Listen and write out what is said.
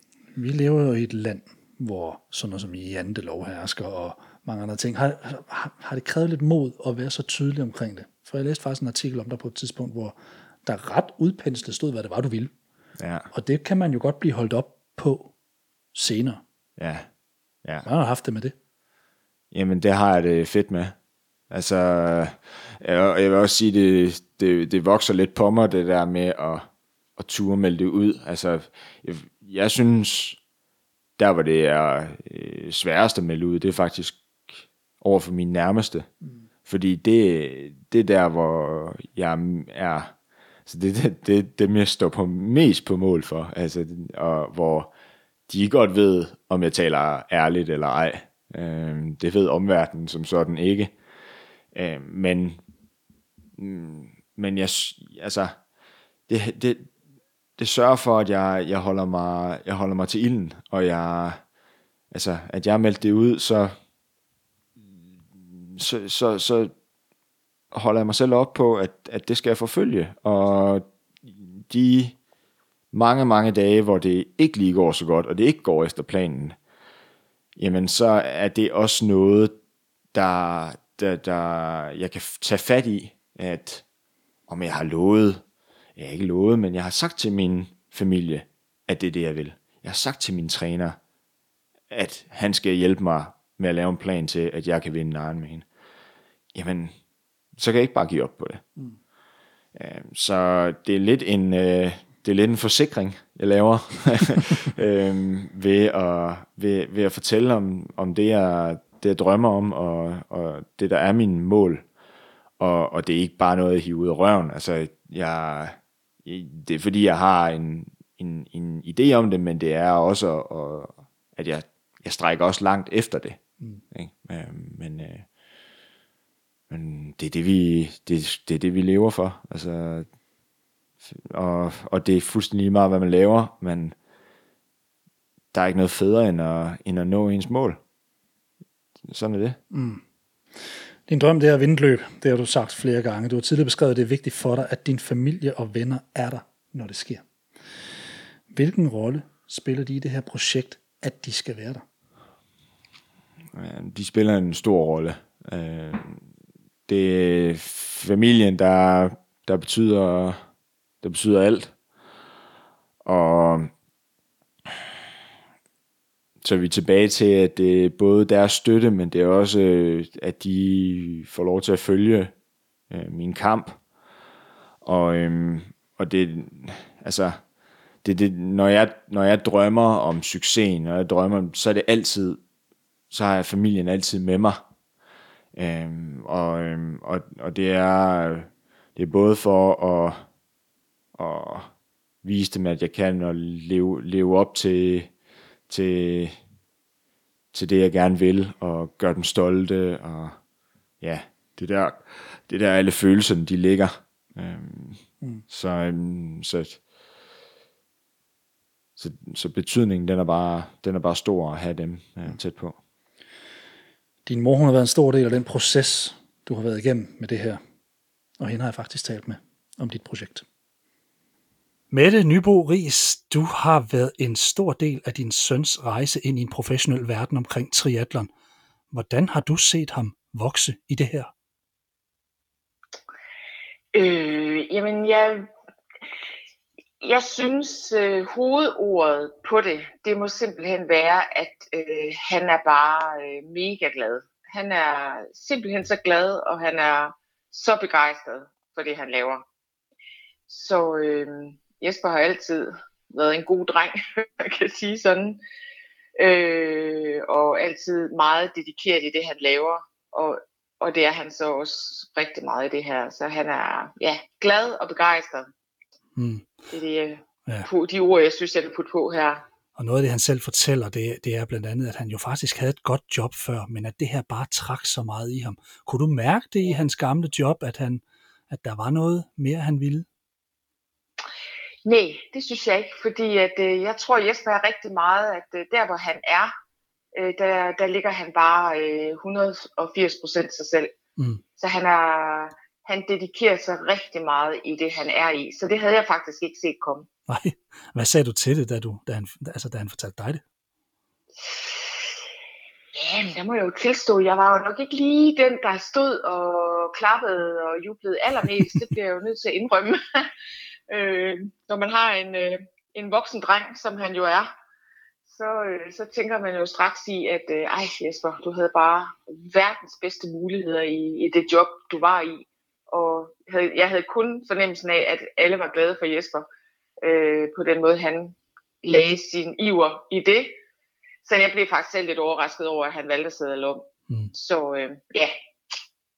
Vi lever jo i et land, hvor sådan noget som jantelov hersker og mange andre ting. Har, har, har det krævet lidt mod at være så tydelig omkring det? For jeg læste faktisk en artikel om dig på et tidspunkt, hvor der ret udpenslet stod, hvad det var, du ville. Ja. Og det kan man jo godt blive holdt op på senere. Ja. ja. Hvordan har du haft det med det? Jamen, det har jeg det fedt med. Altså, jeg, jeg vil også sige, det, det, det vokser lidt på mig, det der med at, at ture melde det ud. Altså, jeg, jeg synes, der hvor det er øh, sværest at melde ud, det er faktisk over for mine nærmeste. Mm. Fordi det, det er der, hvor jeg er, så det er det, det, dem, jeg står på mest på mål for. Altså, og hvor de godt ved, om jeg taler ærligt eller ej. Øh, det ved omverdenen som sådan ikke. Øh, men, mm, men jeg, altså, det, det, det sørger for, at jeg, jeg, holder mig, jeg holder mig til ilden, og jeg, altså, at jeg har meldt det ud, så, så, så, så holder jeg mig selv op på, at, at det skal jeg forfølge, og de mange, mange dage, hvor det ikke lige går så godt, og det ikke går efter planen, jamen så er det også noget, der, der, der jeg kan tage fat i, at om jeg har lovet, jeg har ikke lovet, men jeg har sagt til min familie, at det er det, jeg vil. Jeg har sagt til min træner, at han skal hjælpe mig med at lave en plan til, at jeg kan vinde en Ironman. Jamen, så kan jeg ikke bare give op på det. Mm. Så det er lidt en, øh, det er lidt en forsikring, jeg laver, øhm, ved, at, ved, ved at fortælle om, om det, jeg, det, jeg drømmer om, og, og det, der er mine mål. Og, og det er ikke bare noget, jeg hiver ud af røven. Altså, jeg, det er fordi, jeg har en, en, en idé om det, men det er også, og, at jeg, jeg strækker også langt efter det. Mm. Ikke? Øhm, men, øh, men det er det, vi, det, det er det, vi lever for. Altså, og, og det er fuldstændig lige meget, hvad man laver, men der er ikke noget federe, end at, end at nå ens mål. Sådan er det. Mm. Din drøm det er at vinde løb. Det har du sagt flere gange. Du har tidligere beskrevet, at det er vigtigt for dig, at din familie og venner er der, når det sker. Hvilken rolle spiller de i det her projekt, at de skal være der? De spiller en stor rolle. Øh, det er familien, der, der betyder der betyder alt. Og så er vi tilbage til, at det er både deres støtte, men det er også, øh, at de får lov til at følge øh, min kamp. Og, øhm, og det, altså, det, det, når, jeg, når jeg drømmer om succes, når jeg drømmer, så er det altid, så har jeg familien altid med mig. Øhm, og, øhm, og, og det er, det er både for at, at vise dem, at jeg kan og leve, leve op til, til, til det, jeg gerne vil, og gøre dem stolte, og ja, det der, det der alle følelserne, de ligger. Øhm, mm. så, øhm, så, så, så betydningen, den er bare, den er bare stor at have dem øh, tæt på. Din mor, hun har været en stor del af den proces, du har været igennem med det her. Og hende har jeg faktisk talt med om dit projekt. Mette Nybo Ries, du har været en stor del af din søns rejse ind i en professionel verden omkring triatlon. Hvordan har du set ham vokse i det her? Øh, jamen, jeg, jeg synes, øh, hovedordet på det, det må simpelthen være, at øh, han er bare øh, mega glad. Han er simpelthen så glad, og han er så begejstret for det, han laver. Så øh, Jesper har altid været en god dreng, man kan sige sådan. Øh, og altid meget dedikeret i det, han laver. Og, og det er han så også rigtig meget i det her. Så han er ja, glad og begejstret. Mm. Det er det, ja. de ord, jeg synes, jeg vil putte på her. Og noget af det, han selv fortæller, det, det er blandt andet, at han jo faktisk havde et godt job før, men at det her bare trak så meget i ham. Kunne du mærke det i hans gamle job, at, han, at der var noget mere, han ville? Nej, det synes jeg ikke, fordi at, øh, jeg tror, Jesper er rigtig meget, at øh, der hvor han er, øh, der, der ligger han bare øh, 180 procent sig selv. Mm. Så han, er, han dedikerer sig rigtig meget i det, han er i. Så det havde jeg faktisk ikke set komme. Nej, hvad sagde du til det, da, du, da, han, altså, da han fortalte dig det? Jamen, der må jeg jo tilstå, jeg var jo nok ikke lige den, der stod og klappede og jublede allermest. Det bliver jeg jo nødt til at indrømme. øh, når man har en, øh, en voksen dreng, som han jo er, så, øh, så tænker man jo straks i, at øh, ej Jesper, du havde bare verdens bedste muligheder i, i det job, du var i. Og havde, jeg havde kun fornemmelsen af, at alle var glade for Jesper øh, på den måde, han lagde sin iver i det. Så jeg blev faktisk selv lidt overrasket over, at han valgte at sidde alene. Mm. Så øh, ja,